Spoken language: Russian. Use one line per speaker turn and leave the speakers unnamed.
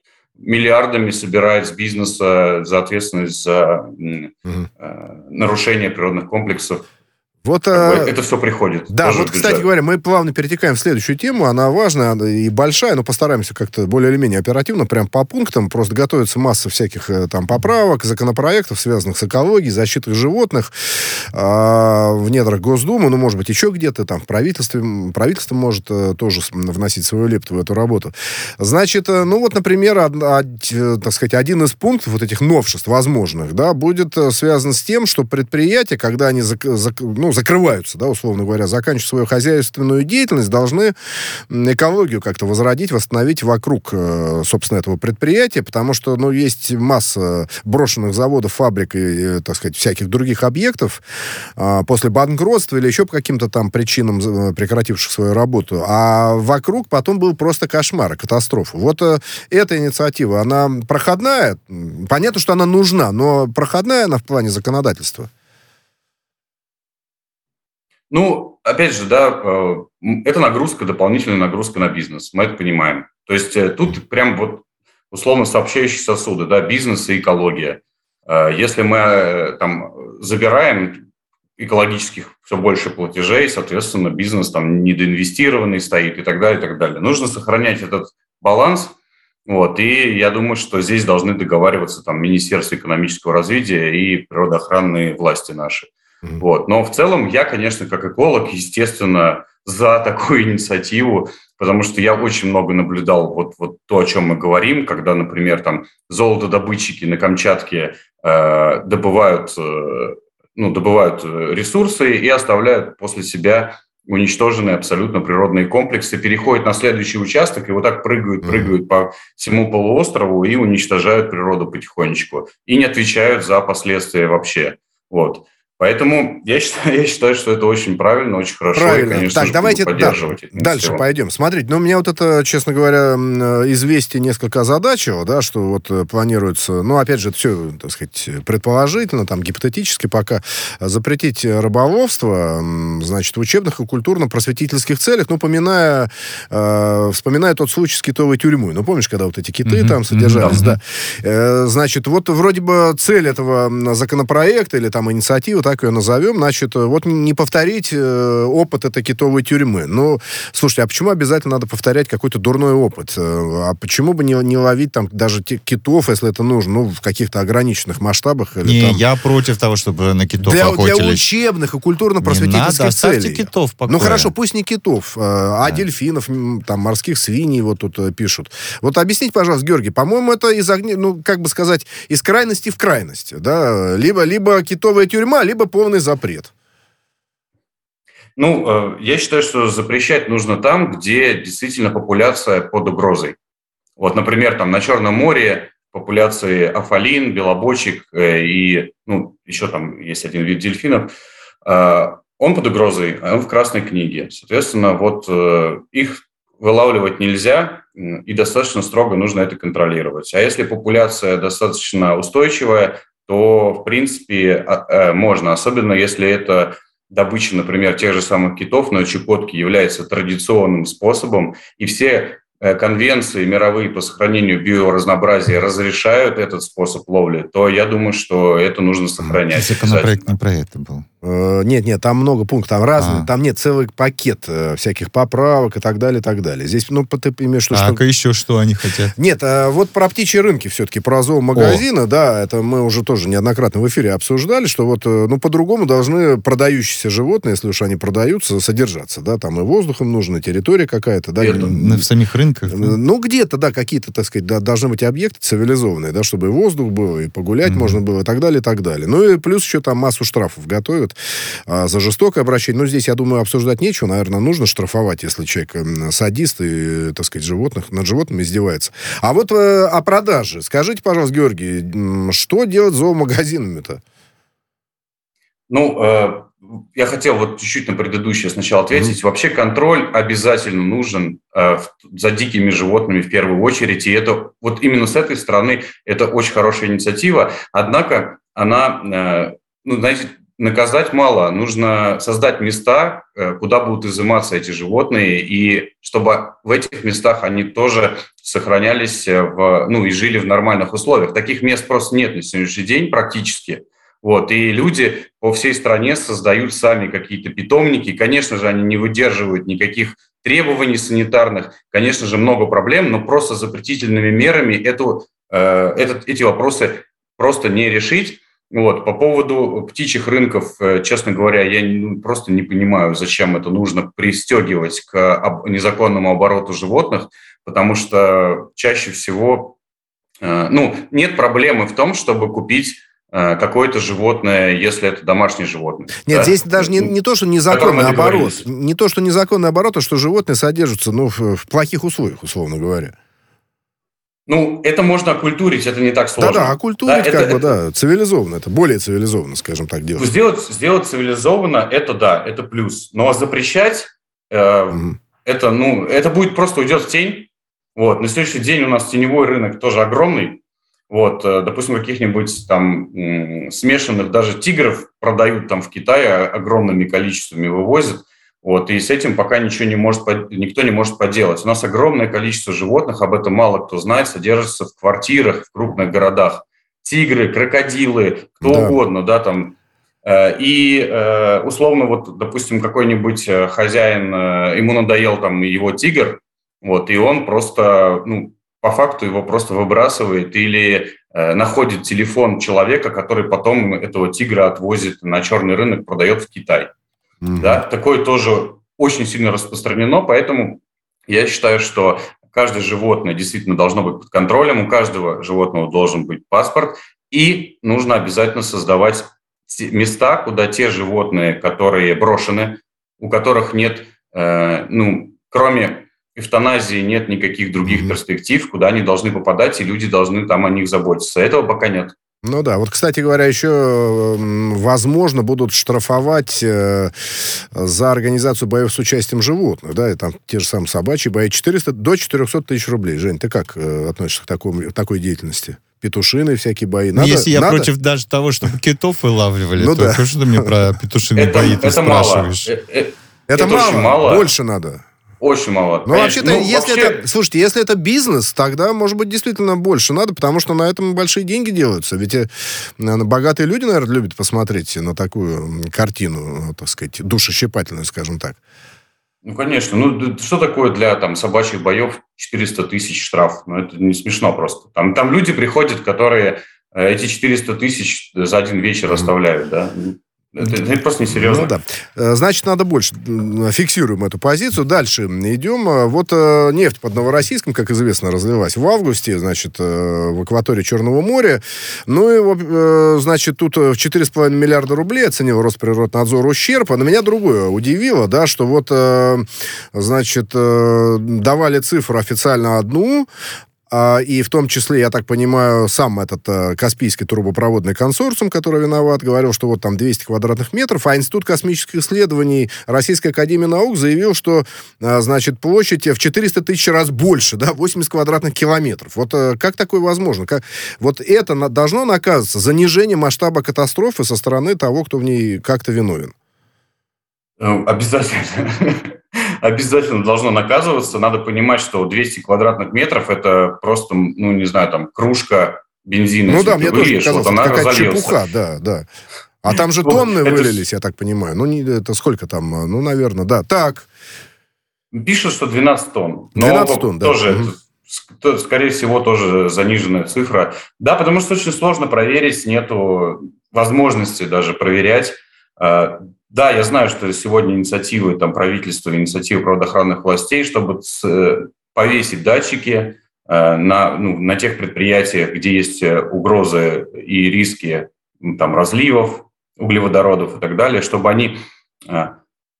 миллиардами собирает с бизнеса за ответственность за угу. нарушение природных комплексов.
Вот,
а, это все приходит.
Да, вот, кстати говоря, мы плавно перетекаем в следующую тему. Она важная и большая, но постараемся как-то более или менее оперативно, прям по пунктам. Просто готовится масса всяких э, там поправок, законопроектов, связанных с экологией, защитой животных э, в недрах Госдумы, ну, может быть, еще где-то там в правительстве. Правительство может э, тоже вносить свою лепту в эту работу. Значит, э, ну вот, например, од, од, э, так сказать, один из пунктов вот этих новшеств возможных, да, будет связан с тем, что предприятия, когда они зак, зак, ну, ну, закрываются, да, условно говоря, заканчивают свою хозяйственную деятельность, должны экологию как-то возродить, восстановить вокруг, э, собственно, этого предприятия, потому что, ну, есть масса брошенных заводов, фабрик и, э, так сказать, всяких других объектов а, после банкротства или еще по каким-то там причинам э, прекративших свою работу, а вокруг потом был просто кошмар, катастрофа. Вот эта инициатива, она проходная, понятно, что она нужна, но проходная она в плане законодательства?
Ну, опять же, да, э, это нагрузка, дополнительная нагрузка на бизнес, мы это понимаем. То есть э, тут прям вот условно сообщающие сосуды, да, бизнес и экология. Э, если мы там забираем экологических все больше платежей, соответственно, бизнес там недоинвестированный стоит и так далее, и так далее. Нужно сохранять этот баланс, вот, и я думаю, что здесь должны договариваться там Министерство экономического развития и природоохранные власти наши. Mm-hmm. Вот. Но в целом я, конечно, как эколог, естественно, за такую инициативу, потому что я очень много наблюдал вот, вот то, о чем мы говорим, когда, например, там золотодобытчики на Камчатке э, добывают, э, ну, добывают э, ресурсы и оставляют после себя уничтоженные абсолютно природные комплексы, переходят на следующий участок и вот так прыгают, прыгают по всему полуострову и уничтожают природу потихонечку. И не отвечают за последствия вообще. Вот. Поэтому я считаю, я считаю, что это очень правильно, очень хорошо.
Правильно. И, конечно, так, давайте поддерживать. Да, дальше всего. пойдем. Смотрите, ну, меня вот это, честно говоря, известие несколько озадачило, да, что вот э, планируется, ну, опять же, это все, так сказать, предположительно, там, гипотетически пока запретить рыболовство, значит, в учебных и культурно-просветительских целях, ну, поминая, э, вспоминая тот случай с китовой тюрьмой. Ну, помнишь, когда вот эти киты mm-hmm. там содержались, mm-hmm. да. Э, значит, вот вроде бы цель этого законопроекта или там инициативы так ее назовем, значит, вот не повторить э, опыт этой китовой тюрьмы. Ну, слушайте, а почему обязательно надо повторять какой-то дурной опыт? Э, а почему бы не, не ловить там даже китов, если это нужно, ну, в каких-то ограниченных масштабах?
Или, не, там... я против того, чтобы на китов
для,
охотились.
Для учебных и культурно-просветительских целей.
Китов
покоя. Ну, хорошо, пусть не китов, э, а да. дельфинов, там, морских свиней вот тут пишут. Вот объясните, пожалуйста, Георгий, по-моему, это из огня, ну, как бы сказать, из крайности в крайность, да? Либо, либо китовая тюрьма, либо либо полный запрет?
Ну, э, я считаю, что запрещать нужно там, где действительно популяция под угрозой. Вот, например, там на Черном море популяции афалин, белобочек э, и, ну, еще там есть один вид дельфинов. Э, он под угрозой, а он в Красной книге. Соответственно, вот их вылавливать нельзя, и достаточно строго нужно это контролировать. А если популяция достаточно устойчивая, то, в принципе, а, э, можно, особенно если это добыча, например, тех же самых китов на Чукотке является традиционным способом, и все э, конвенции мировые по сохранению биоразнообразия разрешают этот способ ловли, то я думаю, что это нужно сохранять.
Законопроект не про это был.
Э, нет, нет, там много пунктов, там разные, а. там нет целый пакет э, всяких поправок и так далее, и так далее. Здесь, ну, ты имеешь в виду,
что... А еще что они хотят?
Нет, а вот про птичьи рынки все-таки, про зоомагазины, О. да, это мы уже тоже неоднократно в эфире обсуждали, что вот, э, ну, по-другому должны продающиеся животные, если уж они продаются, содержаться, да, там и воздух им нужно, и территория какая-то, да.
И, в самих рынках?
Да? Ну, где-то, да, какие-то, так сказать, да, должны быть объекты цивилизованные, да, чтобы и воздух был, и погулять mm-hmm. можно было, и так далее, и так далее. Ну, и плюс еще там массу штрафов готовят делают а, за жестокое обращение. Ну, здесь, я думаю, обсуждать нечего. Наверное, нужно штрафовать, если человек садист и, так сказать, животных, над животными издевается. А вот э, о продаже. Скажите, пожалуйста, Георгий, что делать с зоомагазинами-то?
Ну, э, я хотел вот чуть-чуть на предыдущее сначала ответить. Mm-hmm. Вообще контроль обязательно нужен э, за дикими животными в первую очередь. И это вот именно с этой стороны это очень хорошая инициатива. Однако она, э, ну, знаете, наказать мало, нужно создать места, э, куда будут изыматься эти животные, и чтобы в этих местах они тоже сохранялись в, ну, и жили в нормальных условиях. Таких мест просто нет на сегодняшний день практически. Вот, и люди по всей стране создают сами какие-то питомники. Конечно же, они не выдерживают никаких требований санитарных. Конечно же, много проблем, но просто запретительными мерами эту, э, этот, эти вопросы просто не решить. Вот. По поводу птичьих рынков, э, честно говоря, я ну, просто не понимаю, зачем это нужно пристегивать к незаконному обороту животных, потому что чаще всего э, ну, нет проблемы в том, чтобы купить э, какое-то животное, если это домашнее животное.
Нет, да? здесь даже не, не то, что незаконный оборот, не то, что незаконный оборот, а что животные содержатся ну, в, в плохих условиях, условно говоря.
Ну, это можно окультурить, это не так сложно.
Да-да, окультурить да, как это, бы, да, цивилизованно, это более цивилизованно, скажем так, делать.
Сделать, сделать цивилизованно, это да, это плюс. Но запрещать, э, угу. это, ну, это будет просто уйдет в тень. Вот. На следующий день у нас теневой рынок тоже огромный. Вот, э, допустим, каких-нибудь там смешанных даже тигров продают там в Китае огромными количествами вывозят. Вот, и с этим пока ничего не может, никто не может поделать. У нас огромное количество животных, об этом мало кто знает, содержится в квартирах в крупных городах. Тигры, крокодилы, кто да. угодно, да, там. Э, и э, условно, вот, допустим, какой-нибудь э, хозяин, ему надоел там его тигр, вот, и он просто, ну, по факту его просто выбрасывает или находит телефон человека, который потом этого тигра отвозит на черный рынок, продает в Китай. Mm-hmm. Да, такое тоже очень сильно распространено, поэтому я считаю, что каждое животное действительно должно быть под контролем, у каждого животного должен быть паспорт, и нужно обязательно создавать места, куда те животные, которые брошены, у которых нет, э, ну, кроме эвтаназии нет никаких других mm-hmm. перспектив, куда они должны попадать, и люди должны там о них заботиться. Этого пока нет.
Ну да, вот, кстати говоря, еще, возможно, будут штрафовать э, за организацию боев с участием животных, да, и там те же самые собачьи бои, 400, до 400 тысяч рублей. Жень, ты как э, относишься к такому, такой деятельности? Петушины всякие бои.
Надо, Если я надо? против даже того, чтобы китов вылавливали, ну, то да. что ты мне про петушиные бои ты спрашиваешь?
Э, э, это, это мало, мало, больше надо.
Очень мало.
Ну, вообще-то, ну, если вообще... это... Слушайте, если это бизнес, тогда, может быть, действительно больше надо, потому что на этом большие деньги делаются. Ведь э, богатые люди, наверное, любят посмотреть на такую картину, так сказать, душещипательную, скажем так.
Ну, конечно. Ну, что такое для там собачьих боев 400 тысяч штраф? Ну, это не смешно просто. Там, там люди приходят, которые э, эти 400 тысяч за один вечер оставляют, да? Это, это просто несерьезно. Ну да.
Э, значит, надо больше. Фиксируем эту позицию. Дальше идем. Э, вот э, нефть под Новороссийском, как известно, разлилась в августе, значит, в акватории Черного моря. Ну и, значит, тут в 4,5 миллиарда рублей оценил Росприроднадзор ущерб. А на меня другое удивило, да, что вот, значит, давали цифру официально одну, и в том числе, я так понимаю, сам этот э, Каспийский трубопроводный консорциум, который виноват, говорил, что вот там 200 квадратных метров, а Институт космических исследований Российской Академии Наук заявил, что, э, значит, площадь в 400 тысяч раз больше, да, 80 квадратных километров. Вот э, как такое возможно? Как, вот это должно наказываться занижение масштаба катастрофы со стороны того, кто в ней как-то виновен?
Обязательно обязательно должно наказываться. Надо понимать, что 200 квадратных метров – это просто, ну, не знаю, там, кружка бензина.
Ну да, мне тоже показалось, вот она какая чепуха, да, да. А там же тонны вылились, я так понимаю. Ну, не, это сколько там? Ну, наверное, да. Так.
Пишут, что 12 тонн.
12 тонн,
да. Тоже, угу. скорее всего, тоже заниженная цифра. Да, потому что очень сложно проверить, нету возможности даже проверять. Да, я знаю, что сегодня инициативы там, правительства, инициативы правоохранных властей, чтобы э, повесить датчики э, на, ну, на тех предприятиях, где есть э, угрозы и риски там, разливов углеводородов и так далее, чтобы они,